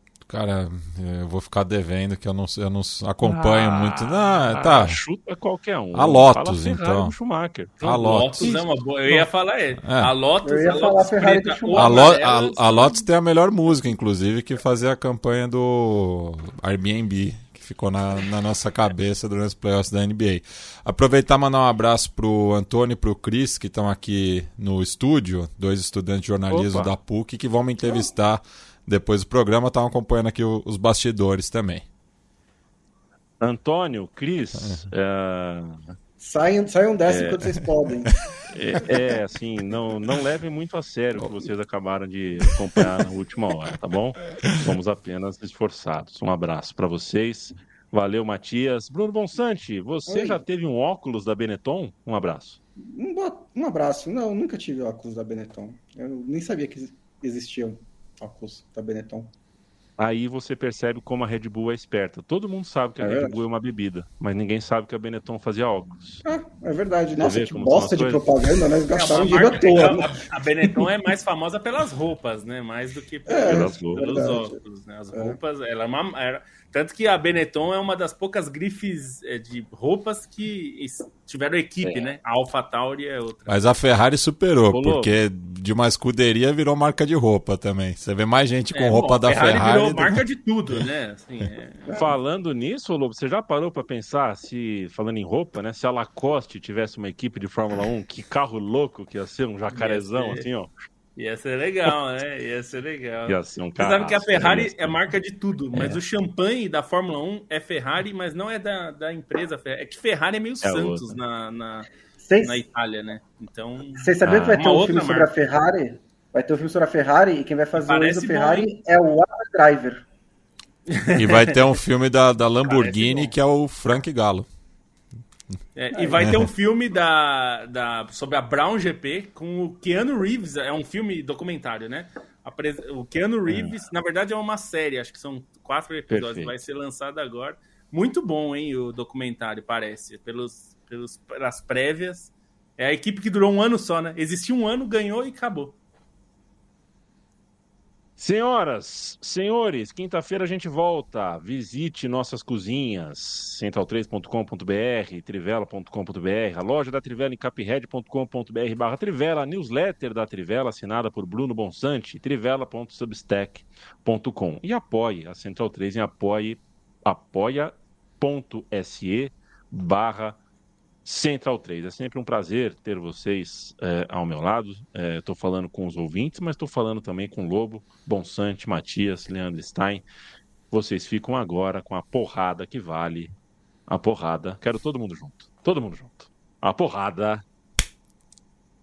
Cara, eu vou ficar devendo que eu não, eu não acompanho ah, muito. Não, tá. Chuta qualquer um. A Lotus, então. Schumacher. A Lotus. Lotus é uma boa. Eu ia falar ele. É. A Lotus. Eu ia a falar Lotus Ferrari do Schumacher. A, Lo, a, a Lotus tem a melhor música, inclusive, que fazia a campanha do Airbnb ficou na, na, nossa cabeça durante os playoffs da NBA. Aproveitar e mandar um abraço pro Antônio e pro Cris, que estão aqui no estúdio, dois estudantes de jornalismo Opa. da PUC, que vão me entrevistar depois do programa, estavam acompanhando aqui os bastidores também. Antônio, Cris. É... Saiam, saiam dessa é... enquanto vocês podem. É, é, assim, não, não levem muito a sério o que vocês acabaram de acompanhar na última hora, tá bom? Somos apenas esforçados. Um abraço para vocês. Valeu, Matias. Bruno Bonsante, você Oi. já teve um óculos da Benetton? Um abraço. Um, um abraço. Não, nunca tive óculos da Benetton. Eu nem sabia que existiam óculos da Benetton. Aí você percebe como a Red Bull é esperta. Todo mundo sabe que a é Red verdade. Bull é uma bebida, mas ninguém sabe que a Benetton fazia óculos. Ah, é verdade. Nossa, que bosta de propaganda, né? Eles gastaram é dinheiro à toa. Né? A, Benetton é mais famosa pelas roupas, né? Mais do que é, pelos, é, pelos óculos. Né? As roupas, ela é uma, era, tanto que a Benetton é uma das poucas grifes é, de roupas que tiveram equipe, é. né? A Alpha Tauri é outra. Mas a Ferrari superou, porque de uma escuderia virou marca de roupa também. Você vê mais gente com é, roupa bom, da Ferrari. Ferrari virou do... marca de tudo, né? Assim, é... Falando nisso, Lobo, você já parou para pensar se, falando em roupa, né? Se a Lacoste tivesse uma equipe de Fórmula 1, que carro louco que ia ser, um jacarezão, assim, ó. Ia ser legal, né? Ia ser legal. Ia ser um Você sabe que a Ferrari é marca de tudo, mas é. o champanhe da Fórmula 1 é Ferrari, mas não é da, da empresa Ferrari. É que Ferrari é meio é Santos na, na, Cês... na, Itália, né? Então. Vocês sabiam ah, que vai ter um filme marca. sobre a Ferrari? Vai ter um filme sobre a Ferrari e quem vai fazer Parece o Enzo Ferrari bom, é o Adam Driver. E vai ter um filme da, da Lamborghini que é o Frank Gallo. É, e vai ter um filme da, da, sobre a Brown GP com o Keanu Reeves. É um filme documentário, né? O Keanu Reeves, é. na verdade, é uma série, acho que são quatro episódios, Perfeito. vai ser lançado agora. Muito bom, hein, o documentário, parece. Pelos, pelos, pelas prévias. É a equipe que durou um ano só, né? Existiu um ano, ganhou e acabou. Senhoras, senhores, quinta-feira a gente volta. Visite nossas cozinhas, central3.com.br, trivela.com.br, a loja da Trivela em capred.com.br barra Trivela, a newsletter da Trivela, assinada por Bruno Bonsante, trivela.substack.com. E apoie a Central 3 em apoie, apoia.se barra Central 3. É sempre um prazer ter vocês é, ao meu lado. Estou é, falando com os ouvintes, mas estou falando também com Lobo, Bonsante, Matias, Leandro Stein. Vocês ficam agora com a porrada que vale a porrada. Quero todo mundo junto. Todo mundo junto. A porrada